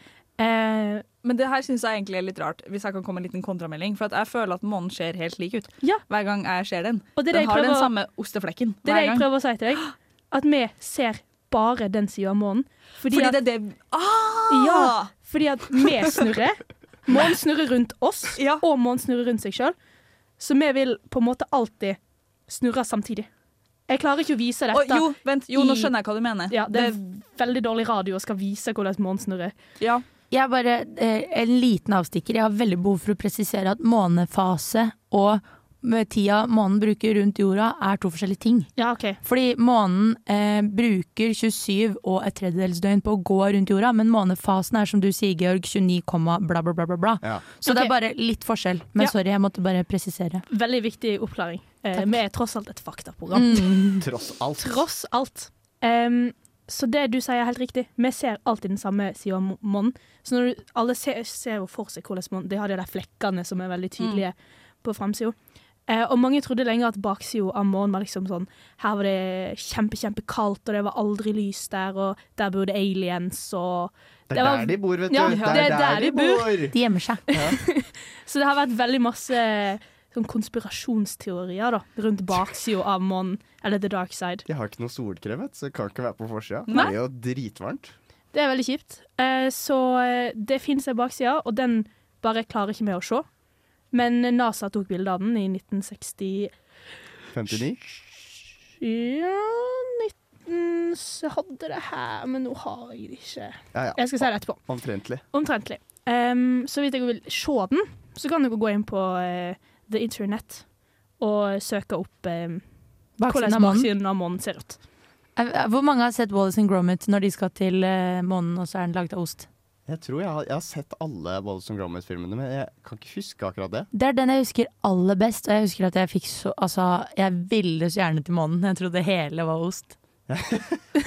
Eh, Men det her syns jeg egentlig er litt rart, hvis jeg kan komme en liten kontramelding. For at jeg føler at månen ser helt lik ut Ja. hver gang jeg ser den. Den jeg har den samme osteflekken det er det jeg gang. prøver å si til deg. At vi ser bare den sida av månen. Fordi, Fordi at, det er det ah! Ja. fordi at vi snurrer. Månen snurrer rundt oss, Ja. og månen snurrer rundt seg sjøl. Så vi vil på en måte alltid snurre samtidig. Jeg klarer ikke å vise dette. dette. jo, vent, jo, nå skjønner jeg hva du mener. Ja, det er veldig dårlig radio å skal vise hvordan månen snurrer. ja. Jeg bare eh, en liten avstikker. Jeg har veldig behov for å presisere at månefase og med tida månen bruker rundt jorda, er to forskjellige ting. Ja, OK. Fordi månen eh, bruker 27 og et tredjedelsdøgn på å gå rundt jorda, men månefasen er som du sier, Georg, 29, bla, bla, bla. bla, bla. Ja. Så okay. det er bare litt forskjell. Men Ja. sorry, jeg måtte bare presisere. Veldig viktig oppklaring. Eh, vi er tross alt et faktaprogram. Mm. Tross alt. Tross alt. Em, så det du sier er helt riktig. Vi ser alltid den samme sida av månen. Så når du, alle ser, ser jo for seg hvordan månen De har de der flekkene som er veldig tydelige på framsida. Eh, og mange trodde lenge at baksida av månen var liksom sånn Her var det kjempe, kjempekaldt, og det var aldri lys der, og der bodde aliens, og Det Det er var- der de bor, vet du. Ja, det det er der de bor. De gjemmer seg. Så det har vært veldig masse sånn konspirasjonsteorier da, rundt baksida av månen, eller the dark side. De har ikke noe solkrem, så det kan ikke være på forsida. Det er jo dritvarmt. Det er veldig kjipt. Eh, så eh, det finnes ei bakside, og den bare klarer ikke vi å se. Men NASA tok bilde av den i 1960 59. Ja 19 Så hadde det her, men nå har jeg det ikke. Ja, ja. Jeg skal si det etterpå. Omtrentlig. Omtrentlig. Um, så vidt dere vil se den, så kan dere gå inn på eh, the internet og søke opp eh, hvordan baksiden av månen ser ut. Eh, Hvor mange har sett Wallace and Gromit når de skal til eh, månen, og så er den laget av ost? Jeg tror jeg har, jeg har sett alle Wallace and Gromit-filmene, men jeg kan ikke huske akkurat det. Det er den jeg husker aller best, og jeg husker at jeg fikk så Altså, jeg ville så gjerne til månen. Jeg trodde hele var ost.